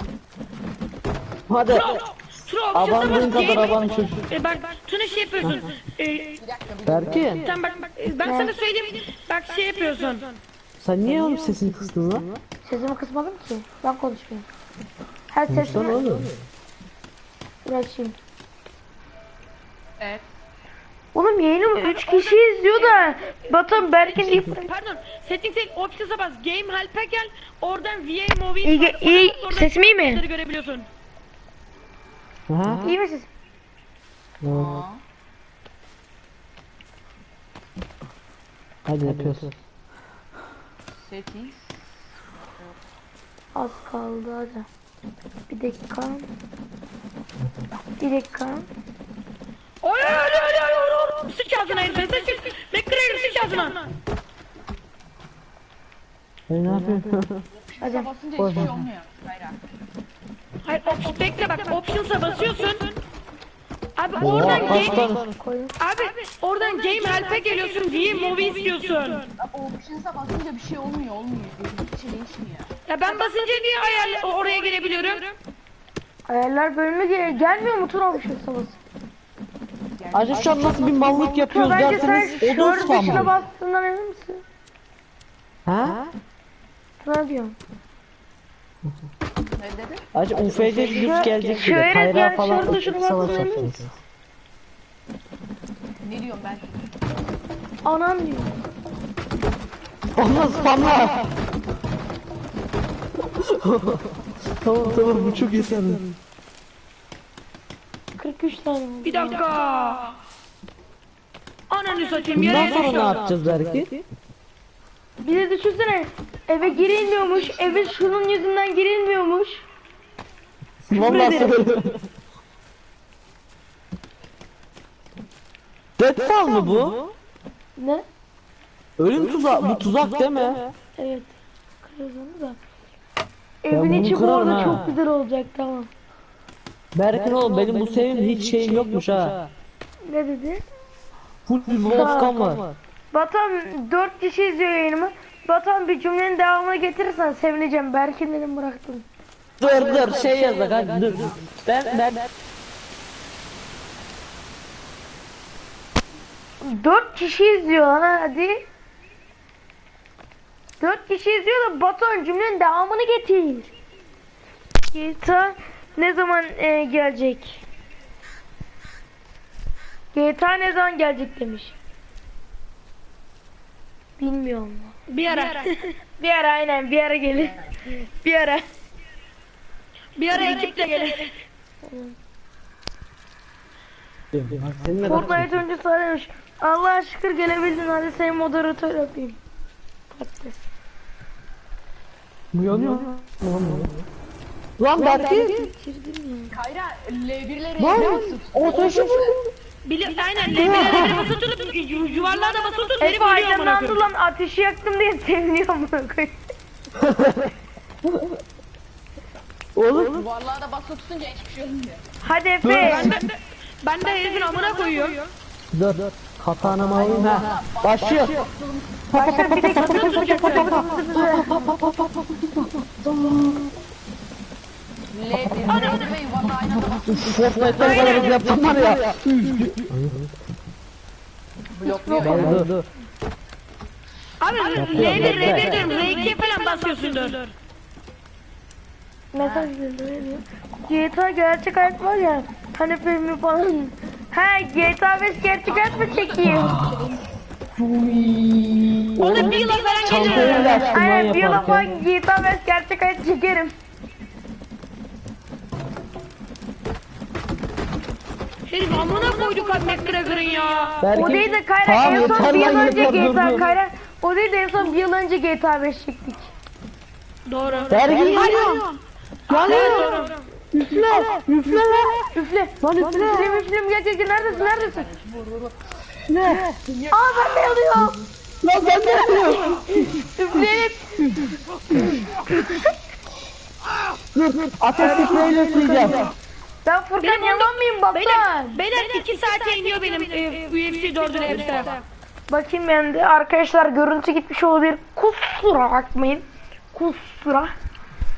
Hadi. Tuna options'a Abandığın bas. kadar aban çocuk. E bak Tuna şey yapıyorsun. E, Berke sen bak, ben sana söyleyeyim. Bak şey yapıyorsun. sen niye oğlum sesini kıstın lan? Sesimi kısmadım ki. Ben konuşmuyorum. Her Sen sesimi oğlum. uğraşayım. Evet. Oğlum yayınımı 3 kişi izliyor da Batuhan Berk'in ilk... Pardon. Settings'e options'a bas. Game help'e gel. Oradan VA movie. İyi, var. İyi. oradan Sesim iyi mi? görebiliyorsun. Ha? İyi mi sesim? Hadi yapıyorsun. Settings. Az kaldı hadi. Bir dakika. Bir dakika. Oy oy oy oy oy oy. Sıç ağzına herife. Sıç. McGregor sıç ağzına. Hey ne yapıyorsun? Hadi. Basınca hiçbir şey olmuyor. Hayır. Hayır op- bekle bak options'a basıyorsun. Abi Oha oradan game? Koyun. abi oradan game help'e geliyorsun. VA movie istiyorsun. O options'a basınca bir şey olmuyor, olmuyor. Hiçbir şey değişmiyor. Ya ben basınca niye ayarla oraya gelebiliyorum? Ayarlar bölümü gel gelmiyor mu Tuna olmuş sabası? Acaba şu an nasıl bir mallık yapıyoruz Bence sen derseniz odun şör dışına spamlı. bastığından emin misin? Ha? Tuna diyorum. Dedi? Acaba UFC düz gelecek gibi. şöyle Kayra diğer falan emin yapacağız. misin? Ne diyorum ben? Anan diyor. Spamla spamla. tamam tamam bu çok yeterli. 43 tane. Bir dakika. Ananı satayım Bundan yere sonra ne yapacağız belki? Bir de düşünsene eve girilmiyormuş. Eve şunun yüzünden girilmiyormuş. Vallahi ederim. söylüyorum. Deadfall mı bu? Ne? Ölüm tuzak bu tuzak değil mi? Evet. Kırarız onu da. Evin bunu içi bu kırarım arada ha. çok güzel olacak tamam. Berkin oğlum benim bu sevim hiç şeyim yokmuş ha. Ne dedi? Full bir volkan var. Batuhan 4 kişi izliyor yayınımı. Batuhan bir cümlenin devamını getirirsen sevineceğim. Berkin dedim bıraktım. Dur dur şey yazak hadi dur. Ben ben 4 kişi izliyor lan hadi. 4 kişi izliyor da Batuhan cümlenin devamını getir. GTA ne zaman e, gelecek? GTA ne zaman gelecek demiş. Bilmiyorum. Bir ara. Bir ara aynen bir ara gelir. Bir ara. bir ara ekiple gelir. Fortnite öncesi aramış. Allah'a şükür gelebildin hadi seni moderatör yapayım. Patates. uyanıyor. Lan Berkin. Kayra L1'leri Lan o taşı Bili aynen lebilere basılı tutup yu- yuvarlığa da basılı tutup herif Efe ölüyor amına aydınlandı koyayım. lan ateşi yaktım diye seviniyorum bunu koyayım. Oğlum Duvarlığa da basılı tutunca hiçbir şey olmuyor. Hadi Efe. Ben de, ben de herifin amına koyuyorum. dur. Katanamı alayım ha. Başlıyor. Başka bir de L1 L1 ve yuvarlağı aynı anda basılı Fortnite'da bu kadar hızlı yaptım var ya. dur. Abi L1 R1 diyorum R2'ye falan basıyorsundur. mesaj gönderiyor. GTA gerçek hayat var ya. Hani filmi falan. He GTA 5 gerçek hayat mı çekiyor? O da bir yıla falan geliyor. Aynen bir yıla falan GTA 5 gerçek hayat çekerim. Herif amına koyduk abi McGregor'ın ya. Berkin. O değil de Kayra Tamam, en son bir yıl önce GTA. Kayra. O değil de en son bir yıl önce GTA 5 çektik. Doğru. Geliyor. Evet doğru. Üfle. Üfle lan. Üfle. Lan üfle. Üfle üfle gel gel gel neredesin neredesin? Ne? Aa ben de yanıyorum. Lan ben de yapıyorum. Üfleyelim. Dur. Ateş üfleyle üfleyeceğim. Ben Furkan Benim yalan mıyım Batuhan? Beyler, beyler 2 saate iniyor benim e, UFC 4'ün hepsi. Bakayım ben de arkadaşlar görüntü gitmiş olabilir. Kusura bakmayın. Kusura.